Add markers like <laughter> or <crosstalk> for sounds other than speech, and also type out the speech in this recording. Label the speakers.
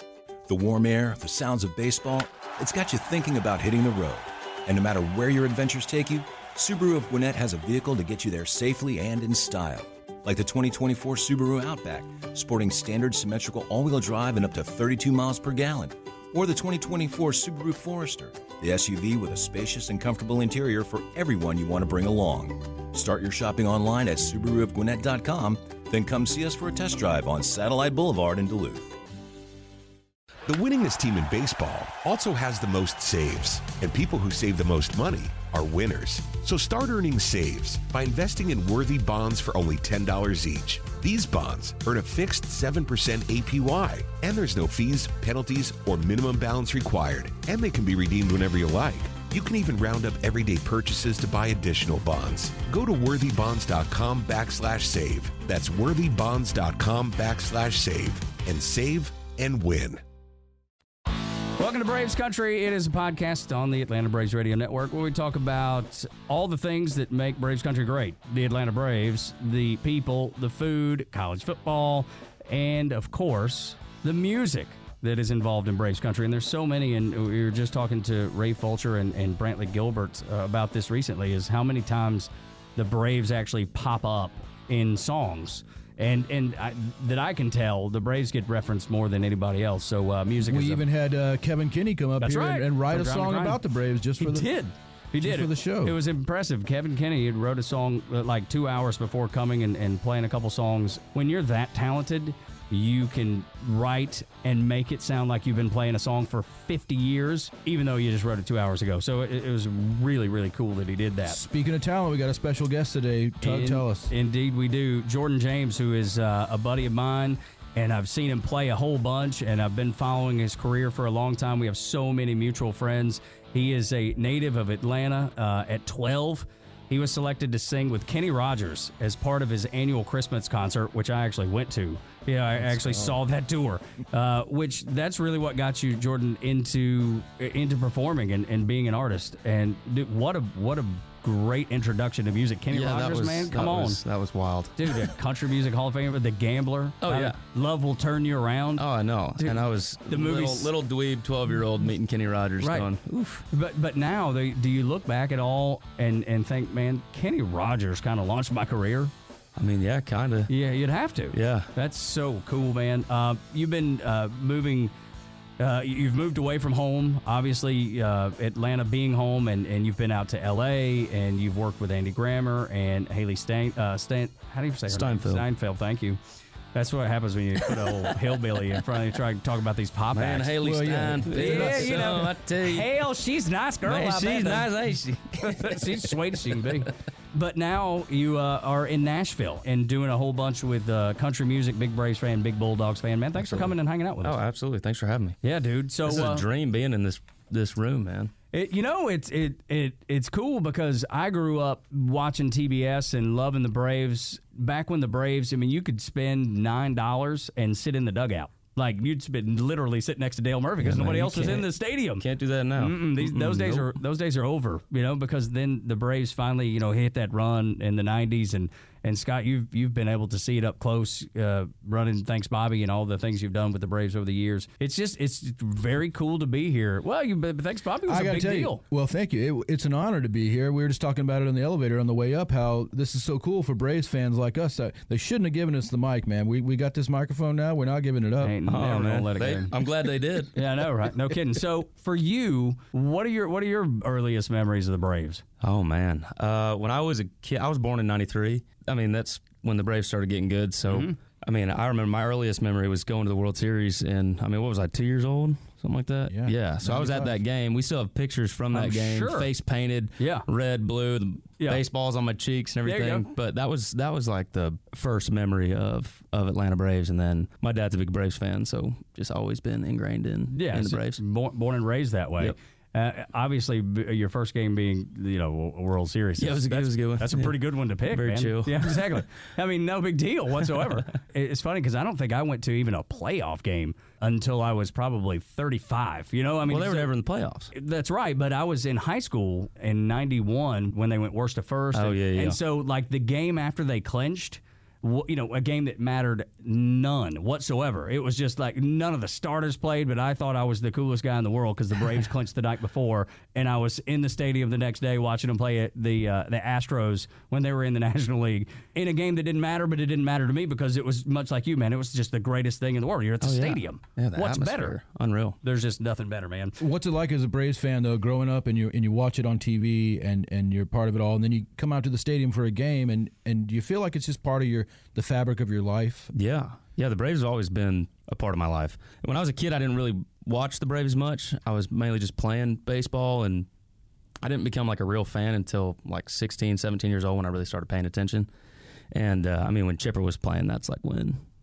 Speaker 1: The warm air, the sounds of baseball, it's got you thinking about hitting the road. And no matter where your adventures take you, Subaru of Gwinnett has a vehicle to get you there safely and in style. Like the 2024 Subaru Outback, sporting standard symmetrical all wheel drive and up to 32 miles per gallon. Or the 2024 Subaru Forester, the SUV with a spacious and comfortable interior for everyone you want to bring along. Start your shopping online at SubaruofGwinnett.com, then come see us for a test drive on Satellite Boulevard in Duluth.
Speaker 2: The winningest team in baseball also has the most saves, and people who save the most money are winners. So start earning saves by investing in worthy bonds for only $10 each. These bonds earn a fixed 7% APY, and there's no fees, penalties, or minimum balance required, and they can be redeemed whenever you like. You can even round up everyday purchases to buy additional bonds. Go to worthybonds.com backslash save. That's worthybonds.com backslash save and save and win.
Speaker 3: Welcome to Braves Country. It is a podcast on the Atlanta Braves Radio Network where we talk about all the things that make Braves Country great the Atlanta Braves, the people, the food, college football, and of course, the music that is involved in Braves Country. And there's so many, and we were just talking to Ray Fulcher and, and Brantley Gilbert uh, about this recently is how many times the Braves actually pop up in songs. And and I, that I can tell, the Braves get referenced more than anybody else. So uh, music
Speaker 4: We
Speaker 3: is a-
Speaker 4: even had uh, Kevin Kinney come up
Speaker 3: That's
Speaker 4: here
Speaker 3: right.
Speaker 4: and, and write
Speaker 3: From
Speaker 4: a
Speaker 3: Ground to
Speaker 4: song
Speaker 3: Grind.
Speaker 4: about the Braves just
Speaker 3: He
Speaker 4: for the
Speaker 3: did. He
Speaker 4: just
Speaker 3: did
Speaker 4: for the show.
Speaker 3: It was impressive. Kevin Kenny had wrote a song uh, like two hours before coming and, and playing a couple songs. When you're that talented, you can write and make it sound like you've been playing a song for 50 years, even though you just wrote it two hours ago. So it, it was really, really cool that he did that.
Speaker 4: Speaking of talent, we got a special guest today. Tug,
Speaker 3: In-
Speaker 4: tell us.
Speaker 3: Indeed, we do. Jordan James, who is uh, a buddy of mine, and I've seen him play a whole bunch, and I've been following his career for a long time. We have so many mutual friends. He is a native of Atlanta. Uh, at 12, he was selected to sing with Kenny Rogers as part of his annual Christmas concert, which I actually went to. Yeah, I actually saw that tour, uh, which that's really what got you, Jordan, into into performing and, and being an artist. And dude, what a what a great introduction to music. Kenny
Speaker 5: Yeah,
Speaker 3: Rogers,
Speaker 5: that was,
Speaker 3: man,
Speaker 5: that
Speaker 3: come on.
Speaker 5: was- that was wild.
Speaker 3: Dude, the Country Music Hall of Famer, The Gambler.
Speaker 5: Oh,
Speaker 3: Uh,
Speaker 5: yeah.
Speaker 3: Love Will Turn You Around.
Speaker 5: Oh, I know.
Speaker 3: Dude,
Speaker 5: and I was
Speaker 3: the
Speaker 5: the
Speaker 3: movies-
Speaker 5: little, little dweeb, twelve year old meeting Kenny Rogers.
Speaker 3: Right.
Speaker 5: Going, oof.
Speaker 3: But but now, they, do you look back at all and, and think, man, Kenny Rogers kind of launched my career?
Speaker 5: I mean, yeah, kind of.
Speaker 3: Yeah, you'd have to.
Speaker 5: Yeah.
Speaker 3: That's so cool, man. Uh, you've been uh, moving. Uh, you've moved away from home, obviously uh, Atlanta being home, and, and you've been out to L.A. and you've worked with Andy Grammer and Haley Stein. Uh, Stein how do you say her name?
Speaker 5: Steinfeld.
Speaker 3: Steinfeld. Thank you. That's what happens when you put a
Speaker 5: <laughs>
Speaker 3: old hillbilly in front of you trying to talk about these pop
Speaker 5: Man,
Speaker 3: acts.
Speaker 5: Haley
Speaker 4: Well, yeah.
Speaker 5: Steinfeld.
Speaker 3: Yeah, you
Speaker 5: so
Speaker 3: know,
Speaker 5: I tell you,
Speaker 3: Hell, she's a nice girl.
Speaker 5: man,
Speaker 3: I bet,
Speaker 5: she's
Speaker 3: though.
Speaker 5: nice, ain't she? <laughs>
Speaker 3: she's sweet as she can be. But now you uh, are in Nashville and doing a whole bunch with uh, country music, big Braves fan, big Bulldogs fan. Man, thanks for coming and hanging out with
Speaker 5: Oh,
Speaker 3: us.
Speaker 5: absolutely. Thanks for having me.
Speaker 3: Yeah, dude. So
Speaker 5: Oh. This
Speaker 3: uh,
Speaker 5: is a dream being in this this room, man.
Speaker 3: it, you know, it's it it it's cool because I grew up watching TBS and loving the Braves. Back when the Braves, I mean, you could spend nine dollars and sit in the dugout. Like you'd spend literally sit next to Dale Murphy because
Speaker 5: Yeah, man,
Speaker 3: nobody
Speaker 5: you
Speaker 3: else was in
Speaker 5: can't-
Speaker 3: the stadium.
Speaker 5: Can't do that now.
Speaker 3: Mm-mm, these, those days are those days are over, you know, because then the Braves finally, you know, hit that run in the '90s, and and Scott, you've you've been able to see it up close, uh, running thanks Bobby and all the things you've done with the Braves over the years. It's just it's very cool to be here. Well, you but thanks Bobby was
Speaker 4: I
Speaker 3: a
Speaker 4: gotta
Speaker 3: big
Speaker 4: tell
Speaker 3: deal.
Speaker 4: you. Well, thank you. It, it's an honor to be here. We were just talking about it on the elevator on the way up. How this is so cool for Braves fans like us. Uh, They shouldn't have given us the mic, man. We we got this microphone now. We're not giving it up.
Speaker 3: Ain't never gonna let it
Speaker 5: Oh, They-
Speaker 3: go.
Speaker 4: <laughs>
Speaker 5: I'm glad
Speaker 3: <laughs>
Speaker 5: they did.
Speaker 3: Yeah, I know, right? No kidding. So for you, what are your what are your earliest memories of the Braves?
Speaker 5: Oh man, uh, when I was a kid, I was born in '93. I mean, that's when the Braves started getting good. So,
Speaker 3: Mm-hmm.
Speaker 5: I mean, I remember my earliest memory was going to the World Series, and I mean, what was I, two years old, something like that?
Speaker 4: Yeah.
Speaker 5: So I was at
Speaker 4: 95.
Speaker 5: that game. We still have pictures from that
Speaker 3: I'm
Speaker 5: game,
Speaker 3: sure.
Speaker 5: face painted,
Speaker 3: Yeah.
Speaker 5: red, blue, the
Speaker 3: Yeah.
Speaker 5: baseballs on my cheeks and
Speaker 3: There you
Speaker 5: everything.
Speaker 3: go.
Speaker 5: But that was that was like the first memory of of Atlanta Braves, and then my dad's a big Braves fan, so just always been ingrained in
Speaker 3: Yeah,
Speaker 5: in the
Speaker 3: so
Speaker 5: Braves.
Speaker 3: Born, born and raised that way.
Speaker 5: Yep.
Speaker 3: Uh, obviously, b- your first game being you know a World Series.
Speaker 5: Yeah, it was a- it
Speaker 3: that's-
Speaker 5: was a good one.
Speaker 3: That's a
Speaker 5: Yeah.
Speaker 3: pretty good one to pick.
Speaker 5: Very
Speaker 3: man.
Speaker 5: chill. <laughs>
Speaker 3: Yeah, exactly. I mean, no big deal whatsoever. It- it's funny because I don't think I went to even a playoff game until I was probably thirty-five. You know, I mean,
Speaker 5: Well, they were
Speaker 3: so-
Speaker 5: never in the playoffs.
Speaker 3: that's right, but I was in high school in '91 when they went worst to first.
Speaker 5: Oh,
Speaker 3: and,
Speaker 5: yeah, yeah.
Speaker 3: And so, like the game after they clinched, wh- you know, a game that mattered none whatsoever. It was just like none of the starters played, but I thought I was the coolest guy in the world because the
Speaker 5: <laughs>
Speaker 3: Braves clinched the night before, and I was in the stadium the next day watching them play at the uh, the Astros when they were in the <laughs> National League in a game that didn't matter, but it didn't matter to me because it was much like you, man. It was just the greatest thing in the world. You're at the stadium.
Speaker 5: Oh, Yeah, the
Speaker 3: What's
Speaker 5: atmosphere.
Speaker 3: better?
Speaker 5: Unreal.
Speaker 3: There's just nothing better, man.
Speaker 4: What's it like as a Braves fan though, growing up and you and you watch it on TV and, and you're part of it all, and then you come out to the stadium for a game and and do you feel like it's just part of your the fabric of your life?
Speaker 5: Yeah. Yeah, the Braves have always been a part of my life. When I was a kid, I didn't really watch the Braves much. I was mainly just playing baseball and I didn't become like a real fan until like 16, 17 years old when I really started paying attention. And uh, I mean, when Chipper was playing, that's like when